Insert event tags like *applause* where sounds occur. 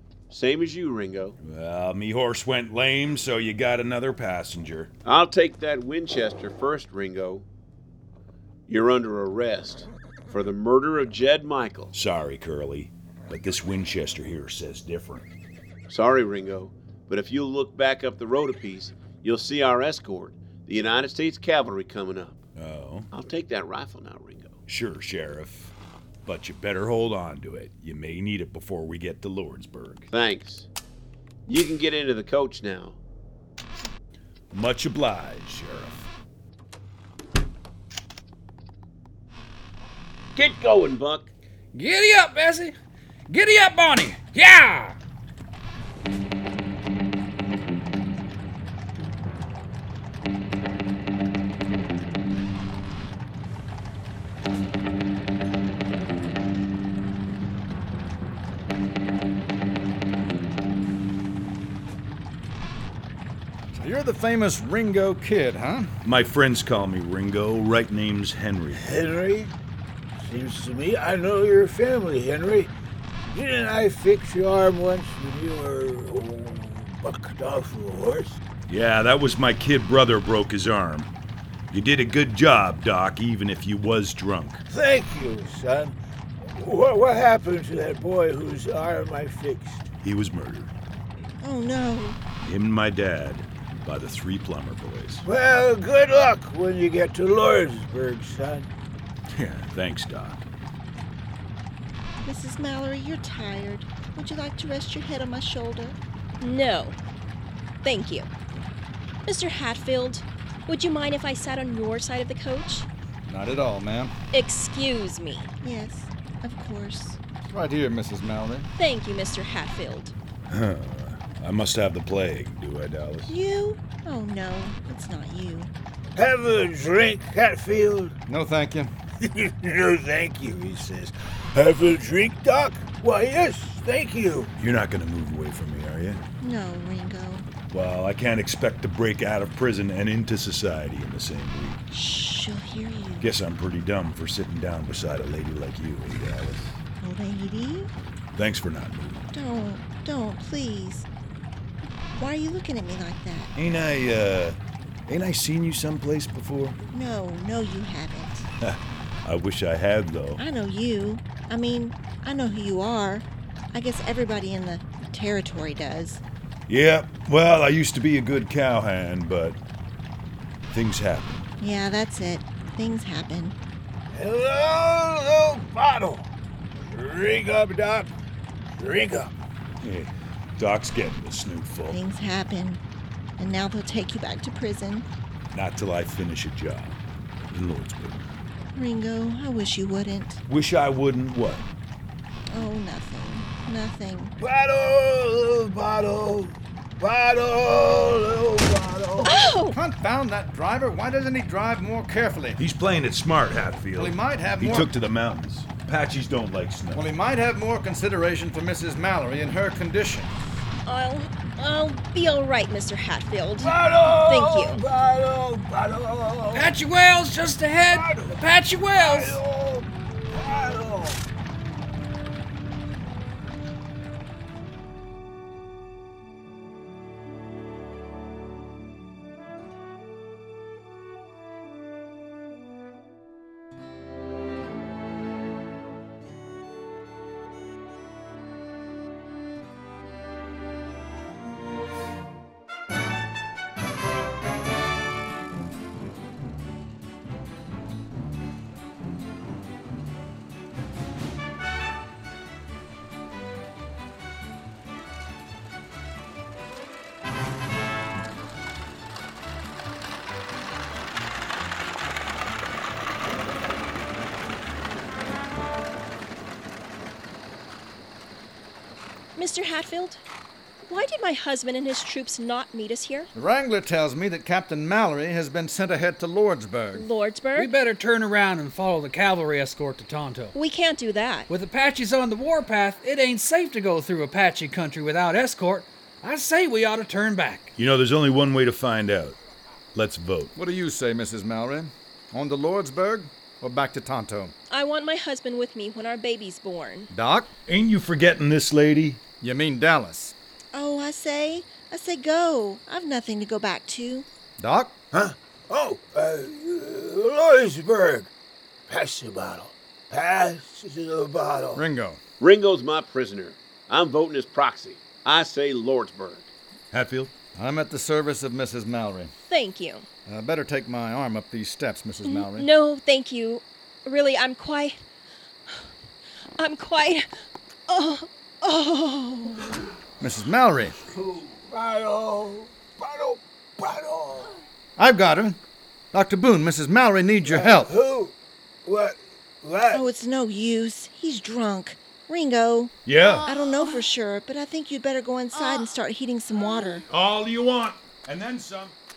Same as you, Ringo. Well, me horse went lame, so you got another passenger. I'll take that Winchester first, Ringo. You're under arrest for the murder of Jed Michael. Sorry, Curly, but this Winchester here says different. Sorry, Ringo, but if you look back up the road a piece, you'll see our escort, the United States Cavalry, coming up. Oh. I'll take that rifle now, Ringo. Sure, Sheriff. But you better hold on to it. You may need it before we get to Lordsburg. Thanks. You can get into the coach now. Much obliged, Sheriff. Get going, Buck. Giddy up, Bessie. Giddy up, Bonnie. Yeah! You're the famous Ringo Kid, huh? My friends call me Ringo. Right name's Henry. Henry? Seems to me I know your family, Henry. Didn't I fix your arm once when you were oh, bucked off a horse? Yeah, that was my kid brother broke his arm. You did a good job, Doc, even if you was drunk. Thank you, son. What, what happened to that boy whose arm I fixed? He was murdered. Oh, no. Him and my dad by the three plumber *laughs* boys. Well, good luck when you get to Lordsburg, son. Yeah, thanks, Doc. Mrs. Mallory, you're tired. Would you like to rest your head on my shoulder? No. Thank you. Mr. Hatfield, would you mind if I sat on your side of the coach? Not at all, ma'am. Excuse me. Yes, of course. Right here, Mrs. Mallory. Thank you, Mr. Hatfield. Huh. I must have the plague, do I, Dallas? You? Oh, no, it's not you. Have a drink, Hatfield. No, thank you. *laughs* no, thank you, he says. Have a drink, Doc? Why, yes, thank you. You're not going to move away from me, are you? No, Ringo. Well, I can't expect to break out of prison and into society in the same week. Shh, she'll hear you. Guess I'm pretty dumb for sitting down beside a lady like you, eh, Dallas? Lady? Thanks for not moving. Don't, don't, please. Why are you looking at me like that? Ain't I, uh, ain't I seen you someplace before? No, no, you haven't. *laughs* I wish I had, though. I know you. I mean, I know who you are. I guess everybody in the territory does. Yeah, well, I used to be a good cowhand, but things happen. Yeah, that's it. Things happen. Hello, little bottle. Drink up, Doc. Drink up. Hey. Doc's getting the snootful. Things happen. And now they'll take you back to prison. Not till I finish a job in Lordsburg. Ringo, I wish you wouldn't. Wish I wouldn't what? Oh, nothing. Nothing. Bottle, bottle, bottle, bottle. Oh! Hi Confound that driver. Why doesn't he drive more carefully? He's playing it smart, Hatfield. Well, he might have He more- took to the mountains. Apaches don't like snow. Well, he might have more consideration for Mrs. Mallory and her condition. I'll I'll be all right, Mr. Hatfield. Thank you. Apache Wells just ahead. Apache Wells. Mr. Hatfield, why did my husband and his troops not meet us here? The Wrangler tells me that Captain Mallory has been sent ahead to Lordsburg. Lordsburg? We better turn around and follow the cavalry escort to Tonto. We can't do that. With Apaches on the warpath, it ain't safe to go through Apache country without escort. I say we ought to turn back. You know, there's only one way to find out. Let's vote. What do you say, Mrs. Mallory? On to Lordsburg or back to Tonto? I want my husband with me when our baby's born. Doc? Ain't you forgetting this lady? You mean Dallas. Oh, I say, I say, go. I've nothing to go back to. Doc? Huh? Oh, uh, Lordsburg. Pass the bottle. Pass the bottle. Ringo. Ringo's my prisoner. I'm voting as proxy. I say Lordsburg. Hatfield? I'm at the service of Mrs. Mallory. Thank you. I better take my arm up these steps, Mrs. Mallory. No, thank you. Really, I'm quite. I'm quite. Oh, oh. Mrs. Mallory, Bottle. Bottle. I've got her. Dr. Boone, Mrs. Mallory needs your help. Who? What? What? Oh, it's no use. He's drunk. Ringo. Yeah. I don't know for sure, but I think you'd better go inside and start heating some water. All you want, and then some.